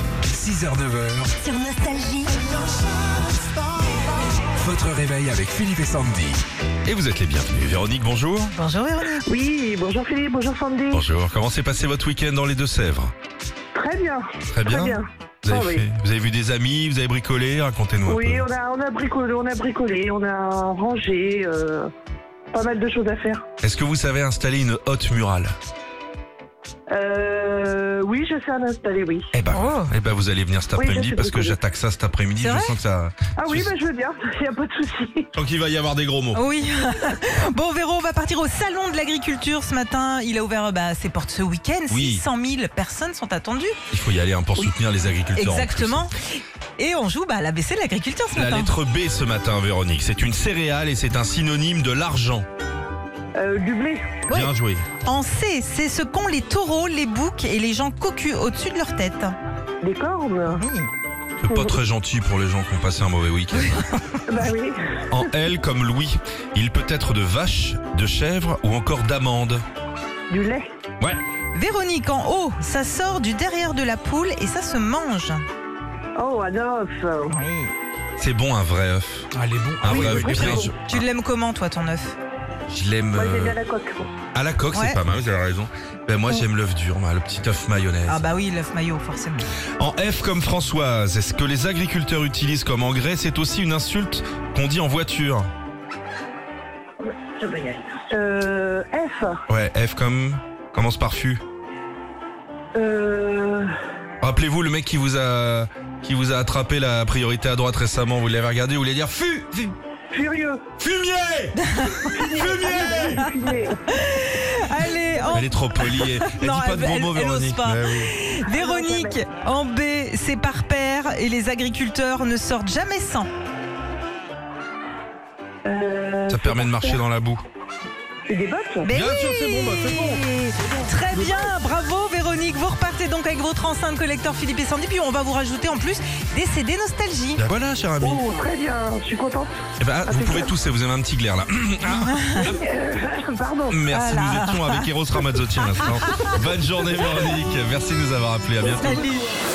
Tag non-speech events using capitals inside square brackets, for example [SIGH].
6h-9h, Sur Nostalgie. votre réveil avec Philippe et Sandy. Et vous êtes les bienvenus. Véronique, bonjour. Bonjour Véronique. Oui, bonjour Philippe, bonjour Sandy. Bonjour. Comment s'est passé votre week-end dans les Deux-Sèvres Très bien. Très bien. Vous avez, Ah oui. fait- vous avez vu des amis, vous avez bricolé, racontez-nous un Oui, peu. on a, on a bricolé, on a bricolé, on a rangé, euh, pas mal de choses à faire. Est-ce que vous savez installer une hotte murale Euh, oui, je sais en installer, oui. Eh ben, Oh. eh ben, vous allez venir cet Oui, je après-midi suis parce que bricolée. j'attaque ça cet après-midi. C'est Je vrai sens que ça. Ah oui, Je- bah, je veux bien, [LAUGHS] il n'y a pas de souci. Donc il va y avoir des gros mots. Oui. [LAUGHS] Bon Véro, on va partir au salon de l'agriculture ce matin. Il a ouvert euh, bah, ses portes ce week-end. Oui. 600 000 personnes sont attendues. Il faut y aller hein, pour soutenir les agriculteurs. en plus. Exactement. Et on joue bah, à l'ABC de l'agriculture ce La matin. lettre B ce matin, Véronique. C'est une céréale et c'est un synonyme de l'argent. Euh, du blé, Oui. Bien joué. En C, c'est ce qu'ont les taureaux, les boucs et les gens cocus au-dessus de leur tête. des cornes. C'est pas très gentil pour les gens qui ont passé un mauvais week-end. Bah oui. En L comme Louis, il peut être de vache, de chèvre ou encore d'amande. Du lait, Véronique, en haut, ça sort du derrière de la poule et ça se mange. oh, un os. C'est bon un vrai œuf. Ah, les bons. Un Oui, vrai oui, œuf oui, bien oui. joué. Tu l'aimes comment toi ton œuf Je l'aime Moi, j'ai euh, bien la coque. à la coque, Ouais. c'est pas mal, vous avez raison. Ben moi j'aime l'œuf dur, moi, le petit œuf mayonnaise. Ah bah oui, l'œuf [LAUGHS] maillot forcément. En F comme Françoise, est-ce que les agriculteurs utilisent comme engrais C'est aussi une insulte qu'on dit en voiture. Euh, F, Ouais, F comme commence par fût. euh, Rappelez-vous le mec qui vous a qui vous a attrapé la priorité à droite récemment, vous l'avez regardé, vous voulez dire fût, fût- [LAUGHS] furieux. [LAUGHS] fumier, fumier. Fumé. Allez, en Elle est trop polie. Elle, elle Non, dit pas elle- de gros elle- mots, elle ose Véronique. pas. Ouais, oui. Véronique, en B, c'est par paire et les agriculteurs ne sortent jamais sans. Euh, Ça permet de marcher dans la boue. c'est des bottes Mais Bien sûr, c'est bon, bah, c'est bon. Très bien, bravo Véronique, vous repartez donc avec votre enceinte collecteur Philippe et Sandy, puis on va vous rajouter en plus des CD nostalgie. Voilà, cher ami. Oh, très bien, je suis contente. [LAUGHS] Eh ben, Ah, vous pouvez tousser, vous avez un petit glaire là. Pardon. Merci, Voilà. nous étions avec Eros Ramazzotti à [LAUGHS] l'instant. Bonne journée, Véronique. Merci de nous avoir appelés. À bientôt. Salut.